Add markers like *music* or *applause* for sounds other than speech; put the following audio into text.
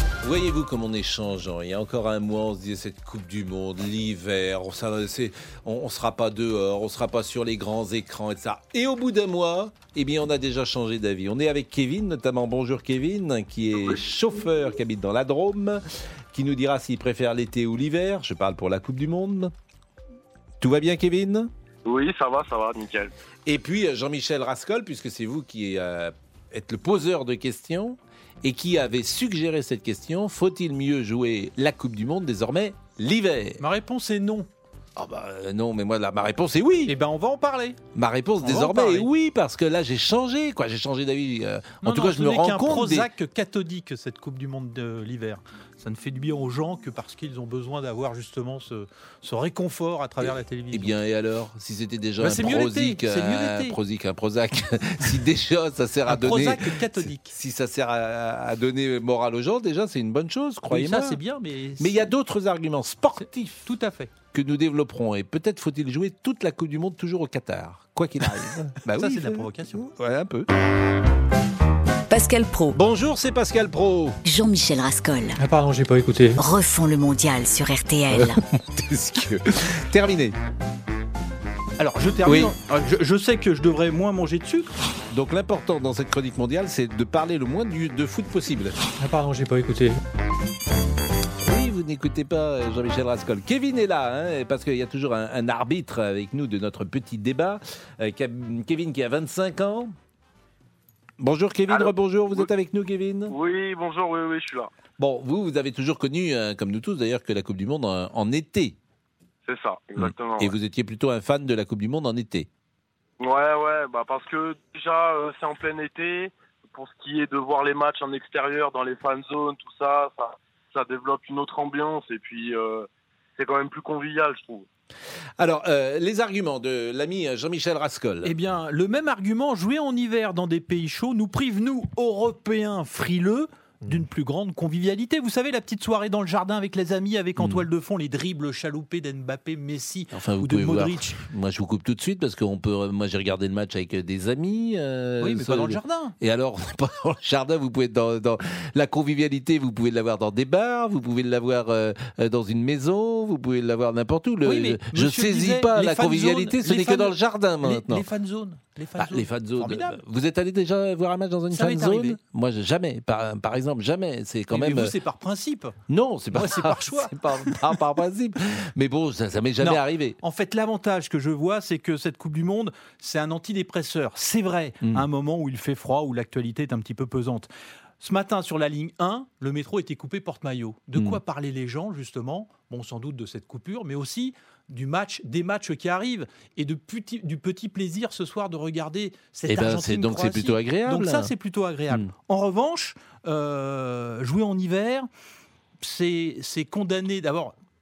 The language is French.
Voyez-vous comme on est changeant. Il y a encore un mois, on se disait cette Coupe du Monde, l'hiver, on ne sera pas dehors, on ne sera pas sur les grands écrans, etc. Et au bout d'un mois, eh bien, on a déjà changé d'avis. On est avec Kevin, notamment. Bonjour Kevin, qui est chauffeur, qui habite dans la Drôme, qui nous dira s'il préfère l'été ou l'hiver. Je parle pour la Coupe du Monde. Tout va bien, Kevin Oui, ça va, ça va, nickel. Et puis euh, Jean-Michel Rascol, puisque c'est vous qui euh, êtes le poseur de questions et qui avez suggéré cette question, faut-il mieux jouer la Coupe du Monde désormais l'hiver Ma réponse est non. Ah bah euh, non, mais moi là, ma réponse est oui. Eh ben, on va en parler. Ma réponse on va en désormais parler. est oui parce que là j'ai changé quoi, j'ai changé d'avis. euh, en Non, tout non, cas, je ce me n'est rends qu'un compte des- Prozac cathodique cette Coupe du Monde de l'hiver. Ça ne fait du bien aux gens que parce qu'ils ont besoin d'avoir justement ce, ce réconfort à travers la Eh télévision. bien, et alors Si c'était déjà Bah, un c'est mieux l'été, prosic, c'est mieux un l'été. prosic, un Prozac, *laughs* si déjà ça sert à un donner, Prozac cathodique. si ça sert à, à donner morale aux gens, déjà c'est une bonne chose, Oui, croyez-moi. ça c'est bien, mais Mais il y a d'autres arguments sportifs tout à fait. que nous développerons. Et peut-être faut-il jouer toute la Coupe du Monde toujours au Qatar, quoi qu'il *laughs* arrive. Bah Ça, oui, c'est de la faut- provocation. Ouais, un peu. Pascal Pro, Bonjour, c'est Pascal *laughs* Pro. Jean-Michel Rascol Ah pardon, j'ai pas écouté. refont le mondial sur RTL. Montesquieu. Terminé. Alors je termine. Oui. Ah, Je, je sais que je devrais moins manger de sucre. Donc l'important dans cette chronique mondiale, c'est de parler le moins du- de foot possible. Ah pardon, j'ai pas écouté. Oui, vous n'écoutez pas euh, Jean-Michel Rascol. Kevin est là, hein, parce qu'il y a toujours un, un arbitre avec nous de notre petit débat. Euh, Kev- Kevin qui a 25 ans. Bonjour Kevin, Allô bonjour, vous Oui. êtes avec nous Kevin Oui, bonjour, oui, oui, je suis là. Bon, vous, vous avez toujours connu, euh, comme nous tous d'ailleurs, que la Coupe du Monde euh, en été. C'est ça, exactement. Et vous étiez plutôt un fan de la Coupe du Monde en été. Ouais, ouais, bah parce que déjà, euh, c'est en plein été. Pour ce qui est de voir les matchs en extérieur, dans les fan zones, tout ça, ça, ça développe une autre ambiance. Et puis, euh, c'est quand même plus convivial, je trouve. Alors, euh, les arguments de l'ami euh, Jean-Michel Rascol. Eh bien, le même argument joué en hiver dans des pays chauds nous prive, nous, Européens frileux, d'une plus grande convivialité. Vous savez, la petite soirée dans le jardin avec les amis, avec en Mm. toile de fond les dribbles chaloupés d'Mbappé, Messi Enfin, Ah, vous ou de pouvez voir. Modric. Moi, je vous coupe tout de suite parce que on peut. Moi, j'ai regardé le match avec des amis. euh, oui, mais ça- pas dans le jardin. Et alors, *laughs* pas dans le jardin, vous pouvez être dans, dans la convivialité, vous pouvez l'avoir dans des bars, vous pouvez l'avoir euh, euh, dans une maison, vous pouvez l'avoir n'importe où. Le- Oui, mais le- je monsieur saisis disait, pas les la fan convivialité, zones, ce les n'est que fan- dans le jardin Les, maintenant. les fan zones. Les fan Ah, zones. les fan zones. Formidable. Vous êtes allé déjà voir un match dans une Ça fan m'est zone arrivé. Moi, je- jamais. Par, par exemple, jamais. C'est quand Oui, même. mais euh, vous, c'est par principe. Non, c'est pas Moi, *laughs* c'est par choix. C'est par, par- par principe. Mais bon, ça, ça m'est jamais Non. arrivé. En fait, l'avantage que je vois, c'est que cette Coupe du Monde, c'est un antidépresseur. C'est vrai, Mm. à un moment où il fait froid, où l'actualité est un petit peu pesante. Ce matin, sur la ligne 1, le métro était coupé porte-maillot. De Mm. quoi parlaient les gens, justement Bon, sans doute de cette coupure, mais aussi du match, des matchs qui arrivent et de puti- du petit plaisir ce soir de regarder cette Eh ben, c'est Argentine-Croatie. donc c'est plutôt agréable. Donc ça, c'est plutôt agréable. Mm. En revanche, euh, jouer en hiver, c'est c'est condamné. D'abord,